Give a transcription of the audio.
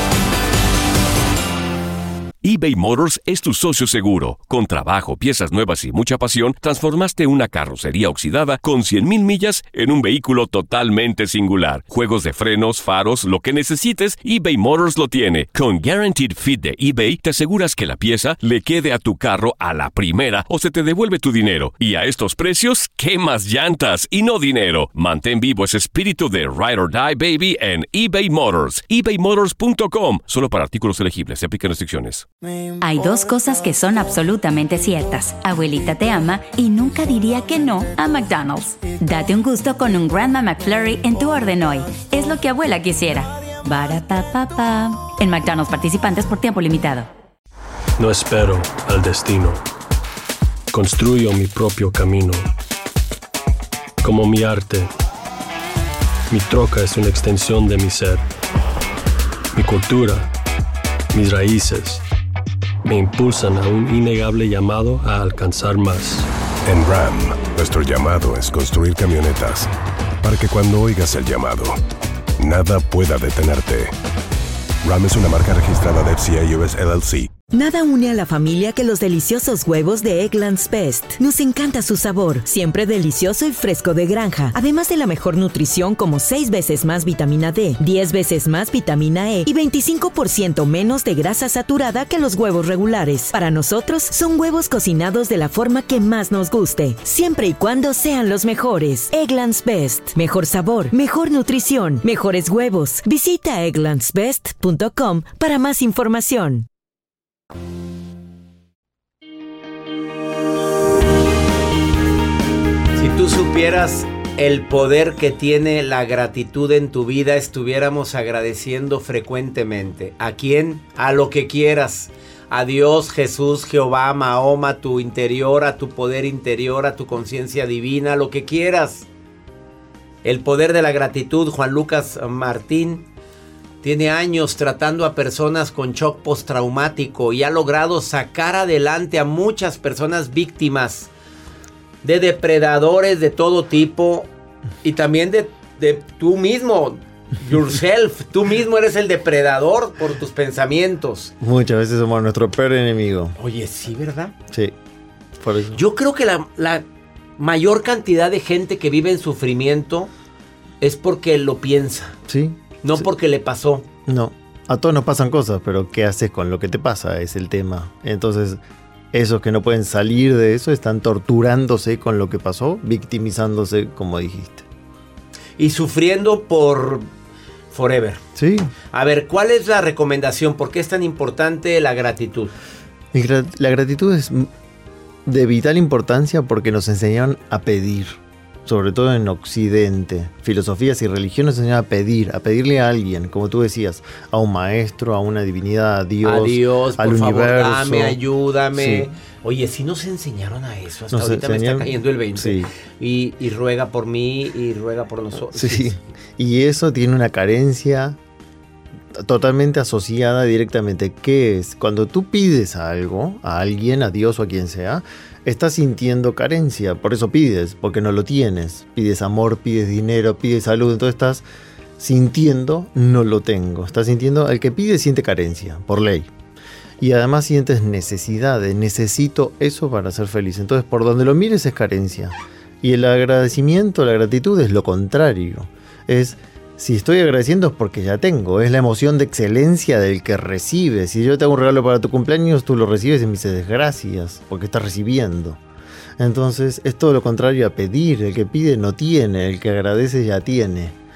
eBay Motors es tu socio seguro. Con trabajo, piezas nuevas y mucha pasión, transformaste una carrocería oxidada con 100.000 millas en un vehículo totalmente singular. Juegos de frenos, faros, lo que necesites, eBay Motors lo tiene. Con Guaranteed Fit de eBay, te aseguras que la pieza le quede a tu carro a la primera o se te devuelve tu dinero. Y a estos precios, ¿qué más llantas y no dinero? Mantén vivo ese espíritu de Ride or Die Baby en eBay Motors. ebaymotors.com. Solo para artículos elegibles. Se aplican restricciones. Hay dos cosas que son absolutamente ciertas. Abuelita te ama y nunca diría que no a McDonald's. Date un gusto con un Grandma McFlurry en tu orden hoy. Es lo que abuela quisiera. En McDonald's participantes por tiempo limitado. No espero al destino. Construyo mi propio camino. Como mi arte. Mi troca es una extensión de mi ser. Mi cultura. Mis raíces. Me impulsan a un innegable llamado a alcanzar más. En RAM, nuestro llamado es construir camionetas para que cuando oigas el llamado, nada pueda detenerte. RAM es una marca registrada de FCA US LLC. Nada une a la familia que los deliciosos huevos de Eggland's Best. Nos encanta su sabor, siempre delicioso y fresco de granja, además de la mejor nutrición como 6 veces más vitamina D, 10 veces más vitamina E y 25% menos de grasa saturada que los huevos regulares. Para nosotros son huevos cocinados de la forma que más nos guste, siempre y cuando sean los mejores. Eggland's Best. Mejor sabor, mejor nutrición, mejores huevos. Visita egglandsbest.com para más información. Si tú supieras el poder que tiene la gratitud en tu vida, estuviéramos agradeciendo frecuentemente. ¿A quién? A lo que quieras. A Dios, Jesús, Jehová, Mahoma, a tu interior, a tu poder interior, a tu conciencia divina, lo que quieras. El poder de la gratitud, Juan Lucas Martín, tiene años tratando a personas con shock postraumático y ha logrado sacar adelante a muchas personas víctimas de depredadores de todo tipo y también de, de tú mismo, yourself, tú mismo eres el depredador por tus pensamientos. Muchas veces somos nuestro peor enemigo. Oye, sí, ¿verdad? Sí. Por eso. Yo creo que la, la mayor cantidad de gente que vive en sufrimiento es porque lo piensa, Sí. No porque le pasó. No. A todos nos pasan cosas, pero ¿qué haces con lo que te pasa? Es el tema. Entonces, esos que no pueden salir de eso están torturándose con lo que pasó, victimizándose, como dijiste. Y sufriendo por forever. Sí. A ver, ¿cuál es la recomendación? ¿Por qué es tan importante la gratitud? La gratitud es de vital importancia porque nos enseñaron a pedir, sobre todo en Occidente. Filosofías y religiones enseñan a pedir, a pedirle a alguien, como tú decías, a un maestro, a una divinidad, a Dios, a Dios, al por favor, universo. dame, ayúdame. Sí. Oye, si nos enseñaron a eso, hasta Nos ahorita me está cayendo el 20. Sí. Y, y ruega por mí y ruega por nosotros. Sí. Y eso tiene una carencia totalmente asociada directamente. ¿Qué es? Cuando tú pides algo, a alguien, a Dios o a quien sea, estás sintiendo carencia. Por eso pides, porque no lo tienes. Pides amor, pides dinero, pides salud. Entonces estás sintiendo, no lo tengo. Estás sintiendo, el que pide siente carencia, por ley. Y además sientes necesidad de necesito eso para ser feliz. Entonces por donde lo mires es carencia. Y el agradecimiento, la gratitud es lo contrario. Es si estoy agradeciendo es porque ya tengo, es la emoción de excelencia del que recibe. Si yo te hago un regalo para tu cumpleaños, tú lo recibes y me dices gracias, porque estás recibiendo. Entonces es todo lo contrario a pedir, el que pide no tiene, el que agradece ya tiene.